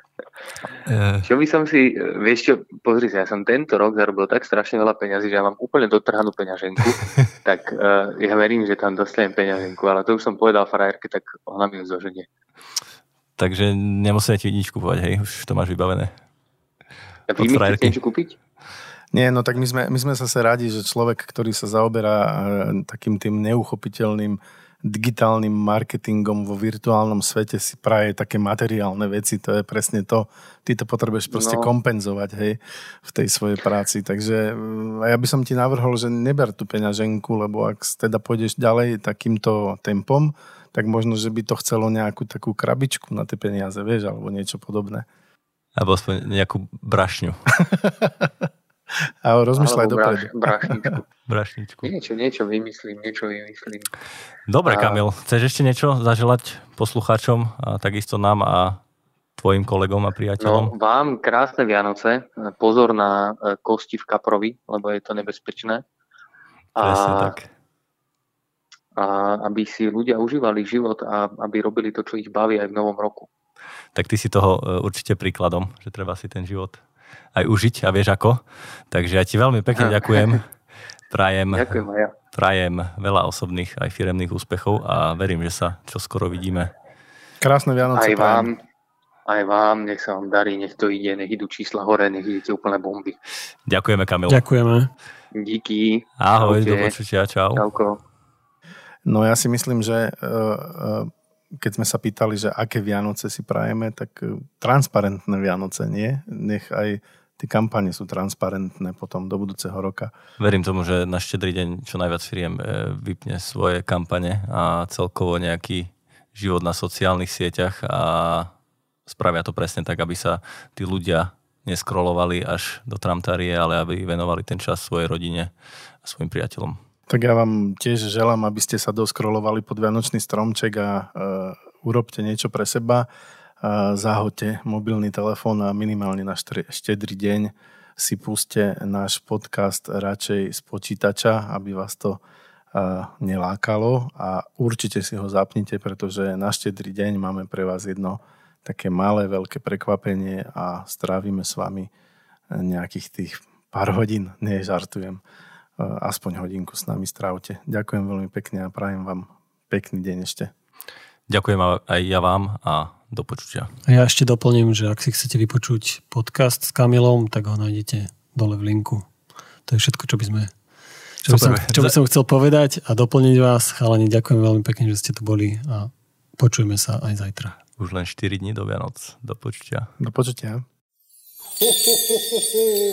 Čo by som si, vieš čo, pozri sa, ja som tento rok zarobil tak strašne veľa peňazí, že ja mám úplne dotrhanú peňaženku, tak uh, ja verím, že tam dostanem peňaženku, ale to už som povedal frajerke, tak ona mi ju zoženie. Takže nemusíme ti nič kúpovať, hej, už to máš vybavené. A vy mi chcete niečo kúpiť? Nie, no tak my sme, my sme zase radi, že človek, ktorý sa zaoberá eh, takým tým neuchopiteľným digitálnym marketingom vo virtuálnom svete si praje také materiálne veci, to je presne to. Ty to potrebuješ proste no. kompenzovať, hej, v tej svojej práci. Takže mm, ja by som ti navrhol, že neber tú peňaženku, lebo ak teda pôjdeš ďalej takýmto tempom, tak možno, že by to chcelo nejakú takú krabičku na tie peniaze, vieš, alebo niečo podobné. Alebo aspoň nejakú brašňu. A rozmýšľaj dopredu. Brašničku. Brašničku. Niečo, niečo vymyslím, niečo vymyslím. Dobre, a... Kamil, chceš ešte niečo zaželať poslucháčom a takisto nám a tvojim kolegom a priateľom? No, vám krásne Vianoce. Pozor na e, kosti v kaprovi, lebo je to nebezpečné. A, Presne tak. A aby si ľudia užívali život a aby robili to, čo ich baví aj v novom roku. Tak ty si toho e, určite príkladom, že treba si ten život aj užiť a vieš ako. Takže ja ti veľmi pekne ďakujem. Prajem, ďakujem ja. prajem veľa osobných aj firemných úspechov a verím, že sa čo skoro vidíme. Krásne Vianoce. Aj vám, aj vám, nech sa vám darí, nech to ide, nech idú čísla hore, nech idete úplne bomby. Ďakujeme, Kamil. Ďakujeme. Díky. Ahoj, Čaute. do počutia, čau. Čauko. No ja si myslím, že uh, uh, keď sme sa pýtali, že aké Vianoce si prajeme, tak e, transparentné Vianoce, nie? Nech aj tie kampane sú transparentné potom do budúceho roka. Verím tomu, že na štedrý deň čo najviac firiem e, vypne svoje kampane a celkovo nejaký život na sociálnych sieťach a spravia to presne tak, aby sa tí ľudia neskrolovali až do tramtárie, ale aby venovali ten čas svojej rodine a svojim priateľom. Tak ja vám tiež želám, aby ste sa doskrolovali pod Vianočný stromček a uh, urobte niečo pre seba. Uh, zahoďte mobilný telefón a minimálne na štedrý deň si puste náš podcast radšej z počítača, aby vás to uh, nelákalo a určite si ho zapnite, pretože na štedrý deň máme pre vás jedno také malé, veľké prekvapenie a strávime s vami nejakých tých pár hodín, nežartujem. Žartujem aspoň hodinku s nami strávte. Ďakujem veľmi pekne a prajem vám pekný deň ešte. Ďakujem aj ja vám a do počutia. A ja ešte doplním, že ak si chcete vypočuť podcast s Kamilom, tak ho nájdete dole v linku. To je všetko, čo by sme čo by, som, čo by som chcel povedať a doplniť vás. Chalani, ďakujem veľmi pekne, že ste tu boli a počujeme sa aj zajtra. Už len 4 dní do Vianoc. Do počutia. Do počutia.